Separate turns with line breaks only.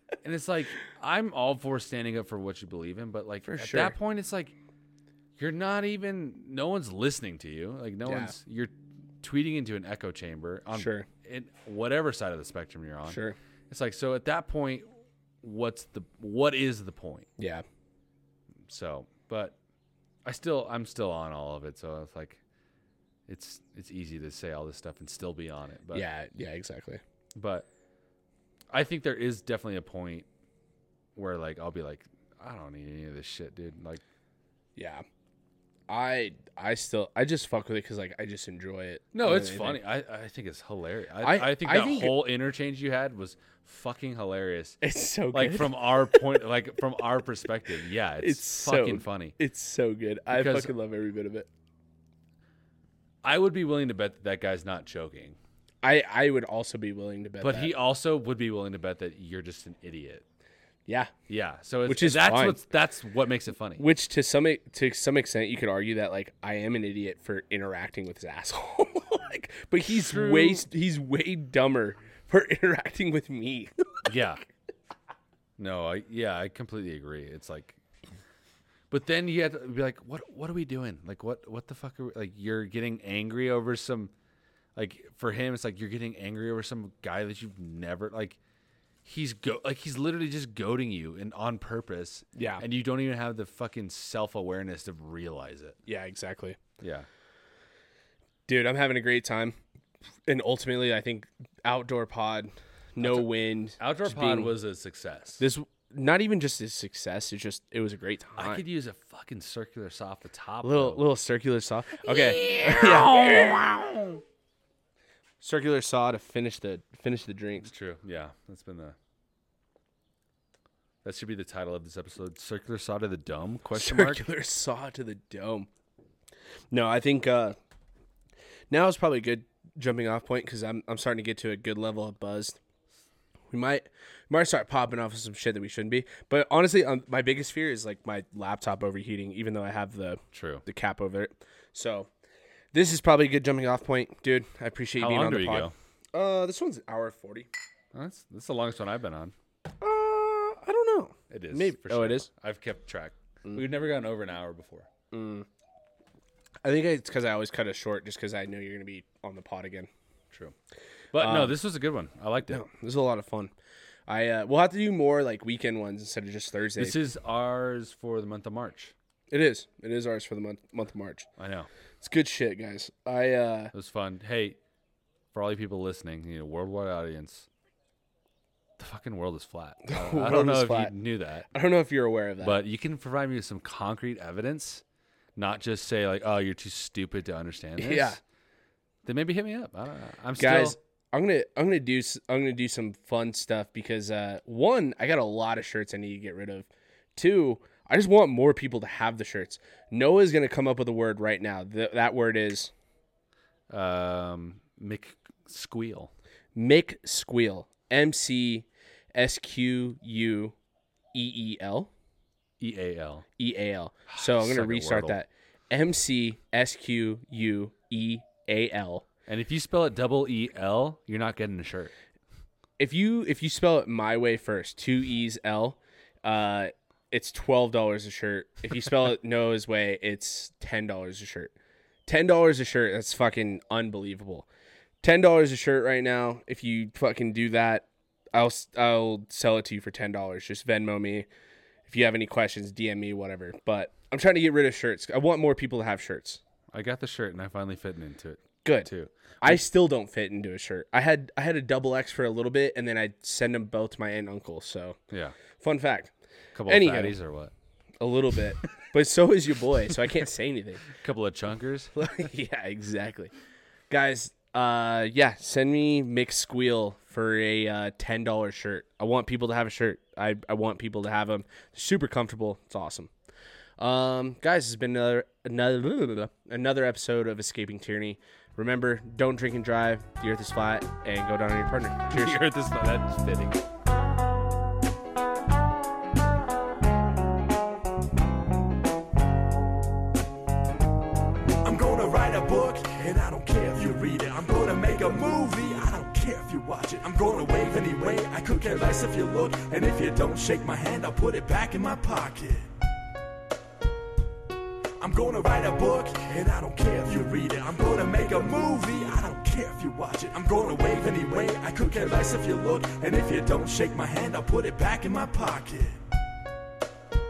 And it's like I'm all for standing up for what you believe in, but like at
sure.
that point, it's like you're not even. No one's listening to you. Like no
Yeah.
one's. You're tweeting into an echo chamber on
Sure.
in whatever side of the spectrum you're on.
sure.
It's like so at that point, what's the what is the point?
Yeah,
So, but I still I'm still on all of it. So it's like. It's it's easy to say all this stuff and still be on it, but
yeah, yeah. Exactly.
but I think there is definitely a point where like I'll be like, I don't need any of this shit, dude. Like,
Yeah, I I still I just fuck with it because like I just enjoy it.
no,
more
it's
than
funny.
anything.
I, I think it's hilarious. I,
I-
I, think
I
that
think-
whole interchange you had was fucking hilarious.
It's so good.
Like from our point, like from our perspective, yeah, it's,
It's so-
fucking funny.
it's so good. I
Because-
fucking love every bit of it.
I would be willing to bet that that guy's not joking,
I I would also be willing to bet.
but
that.
he also would be willing to bet that you're just an idiot.
yeah,
Yeah, so it's,
Which is
that's
fine.
what's that's what makes it funny.
which to some e- to some extent you could argue that like I am an idiot for interacting with this asshole. like, but he's way s- he's way dumber for interacting with me.
Yeah. No, I yeah, I completely agree. It's like but then you have to be like, what what are we doing? Like what what the fuck are we like you're getting angry over some like for him it's like you're getting angry over some guy that you've never like he's go like he's literally just goading you and on purpose.
Yeah.
And you don't even have the fucking self awareness to realize it.
yeah, exactly.
Yeah.
dude i'm having a great time and ultimately i think outdoor pod no wind
Outdoor
just
pod
being-
was a success.
this not even just a success it's just it was a great time
I could use a fucking circular saw off the top.
little
though.
little circular saw okay Yeah. circular saw to finish the finish the drinks
It's true. Yeah, that's been the. That should be the title of this episode: "Circular Saw to the Dome?" Question mark.
circular saw to the dome no i think uh now is probably a good jumping off point because I'm, I'm starting to get to a good level of buzz we might we might start popping off of some shit that we shouldn't be but honestly um, my biggest fear is like my laptop overheating even though i have the
True.
the cap over it so this is probably a good jumping off point dude i appreciate you
How
being
long
on
do
the
we
pod
go?
uh this one's an hour 40
Oh, That's that's the longest one I've been on.
uh i don't know
It is.
Maybe-
for
oh,
sure.
it is? Mm.
I've kept track. We've never gone over an hour before.
i think it's because i always cut it short just because i know you're gonna be on the pod again
True. But no, this was a good one. I liked it.
Um, No, this is a lot of fun. I uh, we'll have to do more like weekend ones instead of just Thursdays.
This is ours for the month of March.
it is. It is ours for the month month of March.
I know
It's good shit, guys. I uh,
it was fun. Hey, for all you people listening, you know, worldwide audience, the fucking world is flat. I- I
world
don't know
is
if
flat.
you knew that.
I don't know if you're aware of that.
but you can provide me with some concrete evidence, not just say like, "Oh, you're too stupid to understand this."
Yeah.
Then maybe hit me up. I don't know. I'm
guys,
still
I'm gonna I'm gonna do s- I'm gonna do some fun stuff because uh, one, I got a lot of shirts I need to get rid of. Two, I just want more people to have the shirts. Noah's gonna come up with a word right now. Th- that word is
um Mick squeal.
Mick Squeal. M C S Q U E E L.
E A L.
E A L. So I'm
Suck
gonna
at
restart
Wordle.
that. M C S Q U E A L.
And if you spell it double E L, you're not getting a shirt.
If you if you spell it my way first, two E's L, uh, it's twelve dollars a shirt. If you spell it Noah's way, it's ten dollars a shirt. Ten dollars a shirt. That's fucking unbelievable. Ten dollars a shirt right now. If you fucking do that, I'll s- I'll sell it to you for ten dollars. Just Venmo me. If you have any questions, DM me, whatever. But I'm trying to get rid of shirts. I want more people to have shirts.
I got the shirt and I finally fit into it
Good.
too.
I still don't fit into a shirt. I had I had a double X for a little bit, and then I send them both to my aunt and uncle. So,
Yeah.
fun fact,
Couple
Anywho.
of fatties or what?
a little bit, but so is your boy. So I can't say anything.
Couple of chunkers.
yeah, exactly, guys. Uh, yeah, send me Mick Squeal for a uh, ten dollar shirt. I want people to have a shirt. I I want people to have them. They're super comfortable. It's awesome. Um, guys, this has been another another another episode of Escaping Tyranny. Remember, don't drink and drive. The earth is flat, and go down on your partner. Cheers.
You're this that's fitting.
I'm And I don't care if you read it. I'm gonna make a movie. I don't care if you watch it. I'm gonna wave anyway. I could care less if you look. And if you don't shake my hand, I'll put it back in my pocket. I'm gonna write a book, and I don't care if you read it. I'm gonna make a movie, I don't care if you watch it. I'm gonna wave anyway, I could care less if you look. And if you don't shake my hand, I'll put it back in my pocket.